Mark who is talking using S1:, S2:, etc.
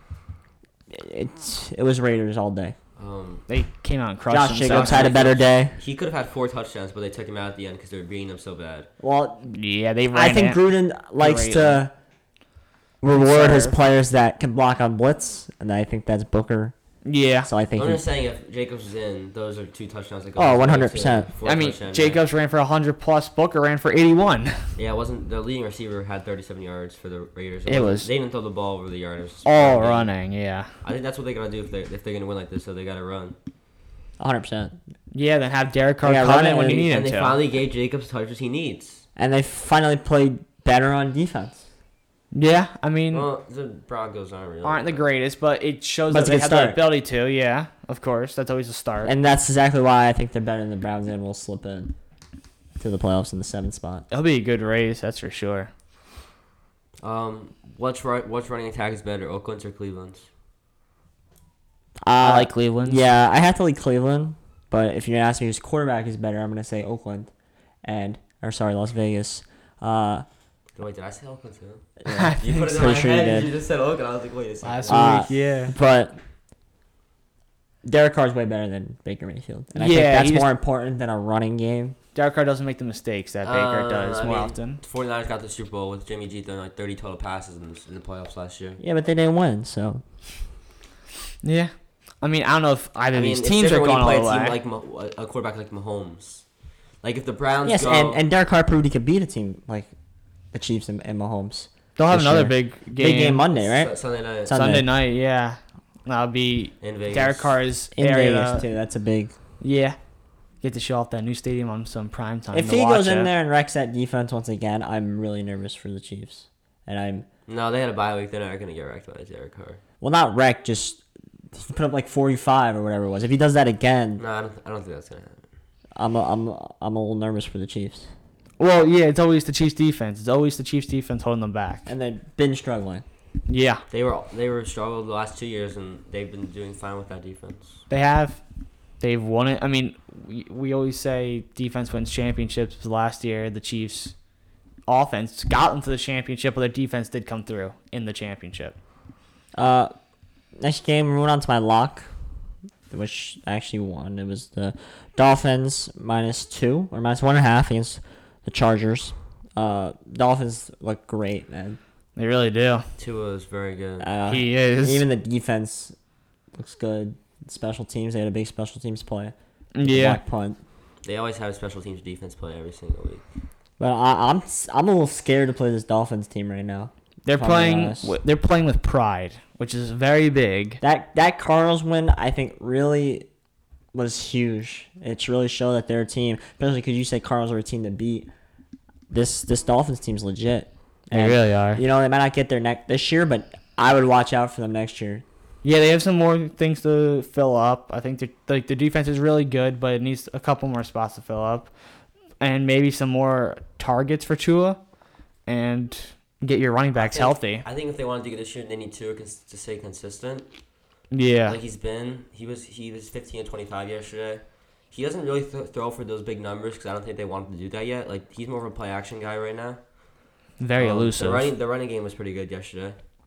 S1: it's it was Raiders all day.
S2: Um,
S3: They came out and crushed
S1: Josh
S3: themselves.
S1: Jacobs had a better day.
S2: he could have had four touchdowns, but they took him out at the end because they were beating him so bad.
S1: Well,
S3: yeah, they ran
S1: I think
S3: it.
S1: Gruden likes
S3: Great.
S1: to reward his
S3: Serve.
S1: players that can block on blitz, and I think that's Booker.
S3: yeah.
S1: So I think
S2: I'm
S1: he,
S2: just saying, if Jacobs was in, those are two touchdowns. That go
S1: Oh,
S2: his way,
S1: 100%.
S2: too. Four
S3: I mean,
S2: touchdowns,
S3: Jacobs ran for 100 plus. Booker ran for 81.
S2: Yeah, it wasn't the leading receiver had 37 yards for the Raiders.
S3: It
S2: wasn't-
S3: was-
S2: They didn't throw the ball over the yard. It was just-
S3: All
S2: they-
S3: running, yeah.
S2: I think that's what they gotta do if they if they're gonna win like this. So they gotta run.
S1: 100%.
S3: Yeah, then have Derek Carr
S1: Yeah,
S3: come
S1: run
S3: in
S1: it
S3: when you
S1: and-
S3: need him
S2: And they
S3: to.
S2: finally gave Jacobs touches he needs.
S1: And they finally played better on defense.
S3: yeah, I mean,
S2: Well, the Broncos aren't really.
S3: aren't the greatest, but it shows
S1: But
S3: that
S1: it's a
S3: they
S1: good
S3: have
S1: start.
S3: the ability to. Yeah, of course, that's always a start.
S1: And that's exactly why I think they're better than the Browns and will slip in to the playoffs in the seventh spot.
S3: It'll be a good race, that's for sure.
S2: Um, what's right? What's running attack is better, Oakland's or Cleveland's?
S1: Uh,
S3: Cleveland.
S1: Yeah, I have to leave Cleveland, but if you're gonna ask me whose quarterback is better, I'm gonna say Oakland, and or sorry, Las Vegas. Uh,
S2: Wait, did I say Oakland too?
S1: yeah.
S2: You put it in
S1: Pretty
S2: my
S1: sure you
S2: head.
S1: did.
S2: You, just said Oakland. I was like, wait a second.
S3: Last
S1: Uh,
S3: week, yeah.
S1: but Derek Carr's way better than Baker Mayfield, and I think
S3: Yeah,
S1: that's
S3: he just-
S1: more important than a running game.
S3: Derek Carr doesn't make the mistakes that Baker
S2: Uh,
S3: does
S2: I
S3: more
S2: mean,
S3: often.
S2: The 49ers got the Super Bowl with Jimmy G throwing like 30 total passes in the, in the playoffs last year.
S1: Yeah, but they didn't win, so
S3: Yeah, I mean, I don't know if either
S2: I
S3: of
S2: mean,
S3: these
S2: it's
S3: teams are
S2: different
S3: going all
S2: when you
S3: the
S2: play a
S3: way.
S2: team like Mah- a quarterback like Mahomes. Like if the Browns
S1: yes,
S2: go,
S1: and, and Derek Carr proved he could beat a team like the Chiefs and, and Mahomes.
S3: They'll have
S1: this
S3: another
S1: year.
S3: big game.
S1: Big game Monday, right?
S2: Su- Sunday night
S1: Sun-
S3: Sunday
S1: Sunday.
S3: night. Yeah, that'll be
S2: in Vegas.
S3: Derek Carr's
S1: In
S3: area.
S1: Vegas too. That's a big.
S3: Yeah, get to show off that new stadium on some prime time.
S1: If
S3: to
S1: he
S3: watch
S1: goes
S3: it.
S1: in there and wrecks that defense once again, I'm really nervous for the Chiefs, and I'm
S2: No, they had a bye week. They're not gonna get wrecked by Derek Carr.
S1: Well, not wreck, just he put up like 45 or whatever it was. If he does that again,
S2: No, I don't. I don't think that's gonna happen.
S1: I'm a, I'm a, I'm a little nervous for the Chiefs.
S3: Well, yeah, it's always the Chiefs' defense. It's always the Chiefs' defense holding them back.
S1: And they've been struggling.
S3: Yeah,
S2: They were they were struggled the last two years, and they've been doing fine with that defense.
S3: they have. They've won it. I mean, we, we always say defense wins championships. But Last year, the Chiefs' offense got them to the championship, but their defense did come through in the championship.
S1: Uh, next game, we went on to my lock, which I actually won. It was the Dolphins minus two or minus one and a half against the Chargers. Uh, Dolphins look great, man.
S3: They really do.
S2: Tua is very good.
S1: Uh,
S3: he is.
S1: even the defense looks good. Special teams, they had a big special teams play.
S3: yeah.
S1: Block punt.
S2: They always have a special teams defense play every single week.
S1: But I, I'm s- I'm a little scared to play this Dolphins team right now.
S3: They're
S1: Probably
S3: playing.
S1: honest.
S3: wi- They're playing with pride, which is very big.
S1: That that Cardinals win, I think, really was huge. It's really showed that they're a team, especially because you said Cardinals are a team to beat. This this Dolphins team's legit.
S3: They really are.
S1: You know they might not get their neck this year, but I would watch out for them next year.
S3: Yeah, they have some more things to fill up. I think their like their defense is really good, but it needs a couple more spots to fill up, and maybe some more targets for Tua, and get your running backs healthy.
S2: I think if they wanted to get this year, they need Tua cons- to stay consistent.
S3: Yeah,
S2: Like he's been, he was he was 15 and 25 yesterday. He doesn't really th- throw for those big numbers because I don't think they want him to do that yet. Like he's more of a play action guy right now.
S3: very
S2: Um,
S3: elusive.
S2: The running the running game was pretty good yesterday.